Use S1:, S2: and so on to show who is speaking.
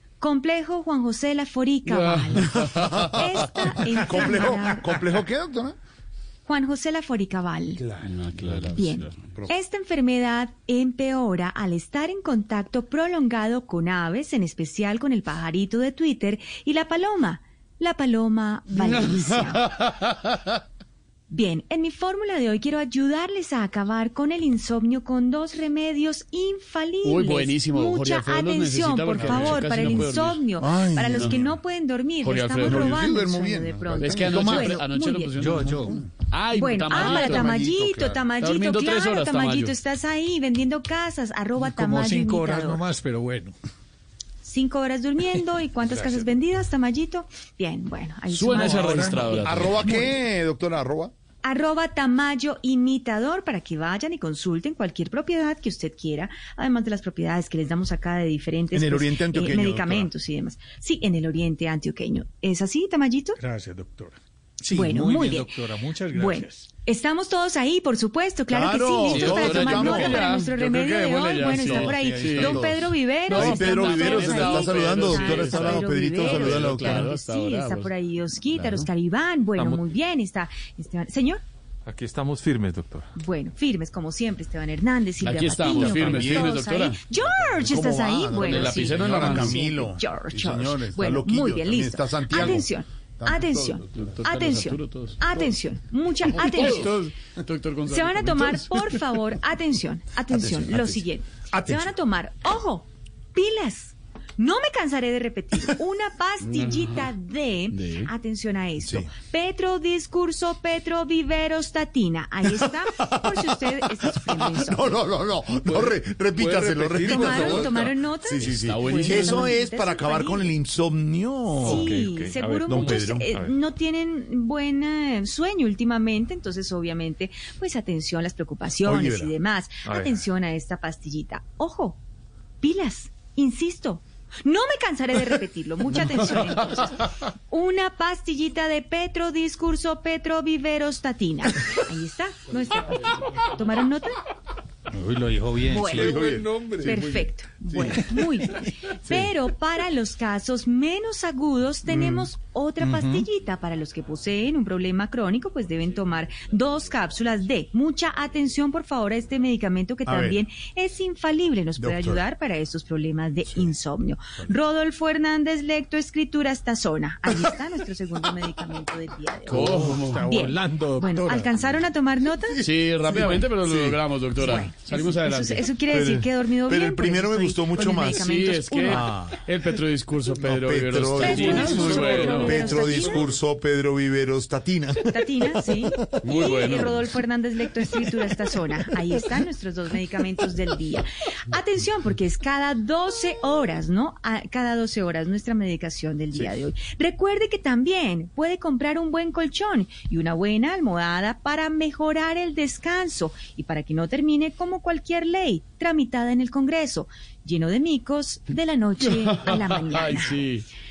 S1: Complejo Juan José Laforica. Esta
S2: ¿Complejo, ¿Complejo qué, doctora?
S1: Juan José Laforicabal.
S3: Ah, claro.
S1: Bien, esta enfermedad empeora al estar en contacto prolongado con aves, en especial con el pajarito de Twitter y la paloma, la paloma Valencia. Bien, en mi fórmula de hoy quiero ayudarles a acabar con el insomnio con dos remedios infalibles.
S3: Uy, buenísimo.
S1: Mucha atención, por favor, para
S3: no
S1: el insomnio,
S2: Ay,
S1: para los
S2: no.
S1: que no pueden dormir,
S3: Jorge
S1: le estamos
S3: Alfredo.
S1: Robando el sueño de
S2: ¿no?
S1: pronto.
S3: Es que anoche,
S1: Bueno,
S3: anoche lo pusieron.
S2: Yo, yo.
S3: Ay,
S1: Bueno, ah,
S3: Tamayito.
S1: para Tamayito,
S2: claro.
S1: Tamayito,
S3: durmiendo tres
S1: claro,
S3: horas,
S1: Tamayito, estás ahí vendiendo casas, arroba
S4: Como
S1: Tamayo
S4: cinco horas
S1: imitador.
S4: nomás, pero bueno.
S1: Cinco horas durmiendo, ¿y cuántas casas vendidas, Tamayito? Bien, bueno, ahí
S3: Suena esa registradora.
S2: ¿Arroba qué, doctora? ¿Arroba?
S1: Arroba Tamayo imitador para que vayan y consulten cualquier propiedad que usted quiera, además de las propiedades que les damos acá de diferentes
S2: En el
S1: pues,
S2: oriente
S1: eh,
S2: antioqueño,
S1: medicamentos y demás. Sí, en el oriente antioqueño. ¿Es así, Tamayito?
S4: Gracias, doctora. Sí,
S1: bueno,
S4: muy,
S1: muy
S4: bien,
S1: bien.
S4: doctora. Muchas gracias.
S1: Bueno, estamos todos ahí, por supuesto, claro,
S2: Claro,
S1: que sí, listos
S2: sí,
S1: para
S2: doctora,
S1: tomar nota para nuestro remedio de hoy.
S3: ya,
S1: Bueno,
S3: sí,
S1: está por ahí
S2: sí,
S1: don. Pedro Viveros.
S2: Ay,
S1: está
S2: Pedro Viveros,
S1: ahí.
S2: se está saludando, doctora,
S1: está
S2: hablando,
S1: Pedro
S2: Pedrito,
S1: Viveros,
S2: saluda a la
S1: claro Sí, está por ahí Osquita. Oscar Iván, bueno, muy bien, está Esteban. Señor,
S5: Aquí estamos firmes, doctor.
S1: bueno, firmes como siempre, Esteban Hernández, Silvia
S3: Aquí estamos,
S1: Patiño,
S3: firmes, firmes,
S1: ahí.
S3: doctora.
S1: George,
S2: ¿Cómo
S1: ¿estás
S2: va?
S1: ahí?
S2: ¿Dónde
S1: Bueno,
S3: el
S1: sí,
S3: lapicero en la?
S2: Camilo.
S1: George,
S2: Sí,
S1: George.
S2: señores,
S1: bueno, muy bien, listo.
S2: está Santiago.
S1: Atención, atención,
S2: todos,
S3: doctor Carlos
S1: atención,
S3: Arturo, todos.
S1: atención, mucha atención.
S3: González.
S1: Se van a tomar, por favor, atención, atención,
S2: Atención,
S1: lo
S2: atención.
S1: siguiente. Se
S2: Atención.
S1: van a tomar, ojo, pilas. No me cansaré de repetir, una pastillita de,
S3: De.
S1: atención a esto,
S2: Sí.
S1: Petro Discurso Petro Viverostatina. Ahí está, por si usted está sufriendo.
S2: No, no, no, no, no, re- repítaselo, repítaselo.
S1: ¿Tomaron. ¿Tomaron nota?
S2: Sí, sí, sí. Eso es para acabar con el insomnio.
S1: Sí, seguro
S5: ver,
S2: don
S1: muchos
S2: Pedro,
S1: eh,
S5: ver.
S1: no tienen buen eh, sueño últimamente, entonces obviamente, pues atención a las preocupaciones
S2: Oye,
S1: y demás.
S5: A.
S1: Atención a esta pastillita. Ojo, pilas, insisto. No me cansaré de repetirlo, mucha atención entonces. Una pastillita de Petro Discurso Petro Viverostatina. Ahí está, nuestra pastillita. ¿Tomaron nota?
S4: Uy, lo dijo bien.
S1: Bueno.
S2: Lo dijo bien.
S1: Perfecto. Bueno, muy bien. Pero para los casos menos agudos tenemos otra pastillita. Para los que poseen un problema crónico, pues deben tomar dos cápsulas de mucha atención, por favor, a este medicamento que
S2: A ver.
S1: también es infalible. Nos puede ayudar para estos problemas de insomnio. Rodolfo Hernández, lectoescritura esta zona. Ahí está nuestro segundo medicamento del día de hoy.
S3: ¿Cómo?
S4: Está
S1: Bien.
S4: volando, doctora.
S1: Bueno, ¿alcanzaron a tomar nota?
S3: Sí, rápidamente, pero lo
S2: Sí.
S3: logramos, doctora.
S1: Bueno,
S3: Salimos
S1: eso-
S3: adelante.
S1: Eso, eso quiere decir
S2: Pero-
S1: que he dormido
S2: pero
S1: bien.
S2: el
S1: por eso
S2: primero me gustó mucho más.
S3: Sí, es que.
S2: Ah.
S3: el petrodiscurso Pedro
S2: No,
S3: Viveros
S2: Petro,
S3: Tatina es muy bueno.
S2: Petro discurso Pedro Viveros Tatina.
S1: Tatina, sí.
S3: Muy
S1: y
S3: bueno.
S1: Rodolfo Hernández Lectoescritura esta zona. Ahí están nuestros dos medicamentos del día. Atención, porque es cada 12 horas, ¿no? A- cada 12 horas nuestra medicación del día de hoy. Recuerde que también puede comprar un buen colchón y una buena almohada para mejorar el descanso y para que no termine como cualquier ley tramitada en el Congreso, lleno de micos de la noche a la mañana.
S3: Ay, sí.